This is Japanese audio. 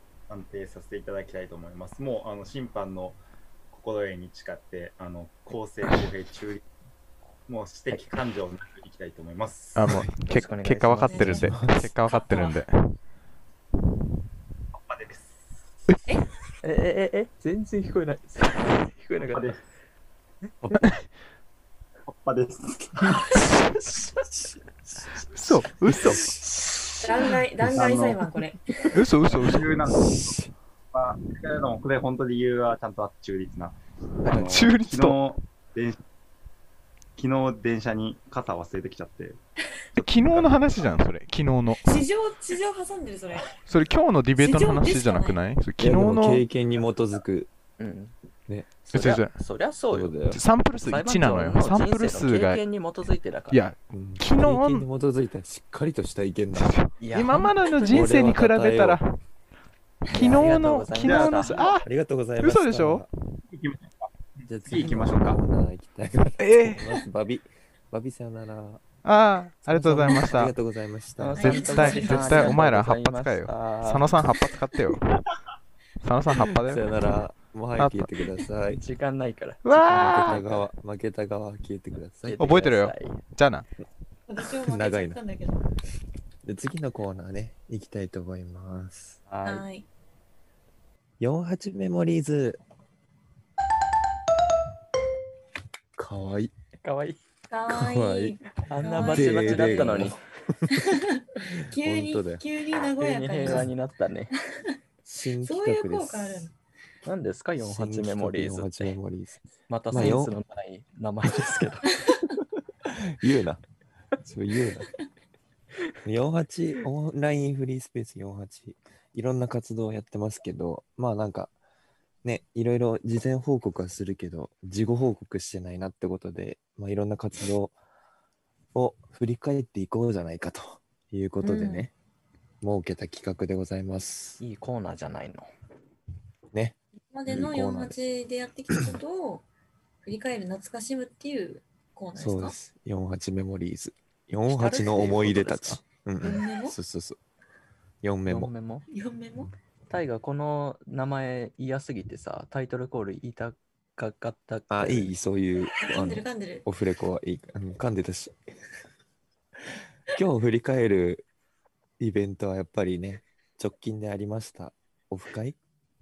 判定させていただきたいと思います。もう、あの、審判の心得に誓って、あの、公正、公平、中立、もう指摘感情なくいきたいと思います。あもようろし結くお願いします結果分か ってるんでお願いします結果分かってるんでまでです。えええええ全然聞こえない。 全然聞こえなか葉った。です。葉っぱです。嘘嘘弾劾弾劾裁判これ。嘘嘘嘘理由なんですけど。まあ、でもこれ本当理由はちゃんとあって中立な。あの中立と昨日電昨日電車に傘忘れてきちゃって。昨日の話じゃんそれ昨日の市場市場挟んでるそれ。それ今日のディベートの話じゃなくないそれ昨い日やでもの経験に基づくうん。ねそりゃ先そりゃこそうとよ。だよ。サンプル数1なのよサンプル数が経い験に基づいてだから。やうん昨日経験に基づいたしっかりとした意見だ。いや、今までの人生に比べた俺はら昨日ありがとうごのざい昨ましたありがとうござい日のあます。嘘でしょ行きましょうかじゃあ次行きましょうかコーナー行きたいと思いますえバビ、バビさよなら。あーありがとうございましありたがとうございました。絶対絶対お前ら葉っぱ使えよ佐よ。野さん葉っぱ使ってよ佐野さん葉っぱださよよなら。もう早く消えてください。負け時間ないから。わたあ側、負けた側消えてください。覚えてるよじゃあな私も負けちゃったんだけど。で次のコーナーね、行きたいと思います。ははい。 48メモリーズ。かわいい。かわいい。かわいい。あんなバチバチだったのに、急に本当だよ急に和急やにかに平和になったね。新そう企いう画で効す。果あるの。何ですか、新企48メ画モリーズっ48メて。モリーズ。またセンスのない名前ですけど。言うな。そう言うな。48オンラインフリースペース48いろんな活動をやってますけどまあなんかねいろいろ事前報告はするけど事後報告してないなってことで、まあ、いろんな活動を振り返っていこうじゃないかということでね、設けた企画でございますいいコーナーじゃないの。ね今までのいいコーナーで48でやってきたことを振り返る懐かしむっていうコーナーですかそうです48メモリーズ48の思い出たちうん4うんメモそうそうそう4メメモモメモ ?4 メモタイがこの名前嫌すぎてさ、タイトルコール言いたかったっけあいいそういうあ噛のんでる噛んでる。オフレコはいい。うん噛んでたし。 今日振り返るイベントはやっぱりね、直近でありました。オフ会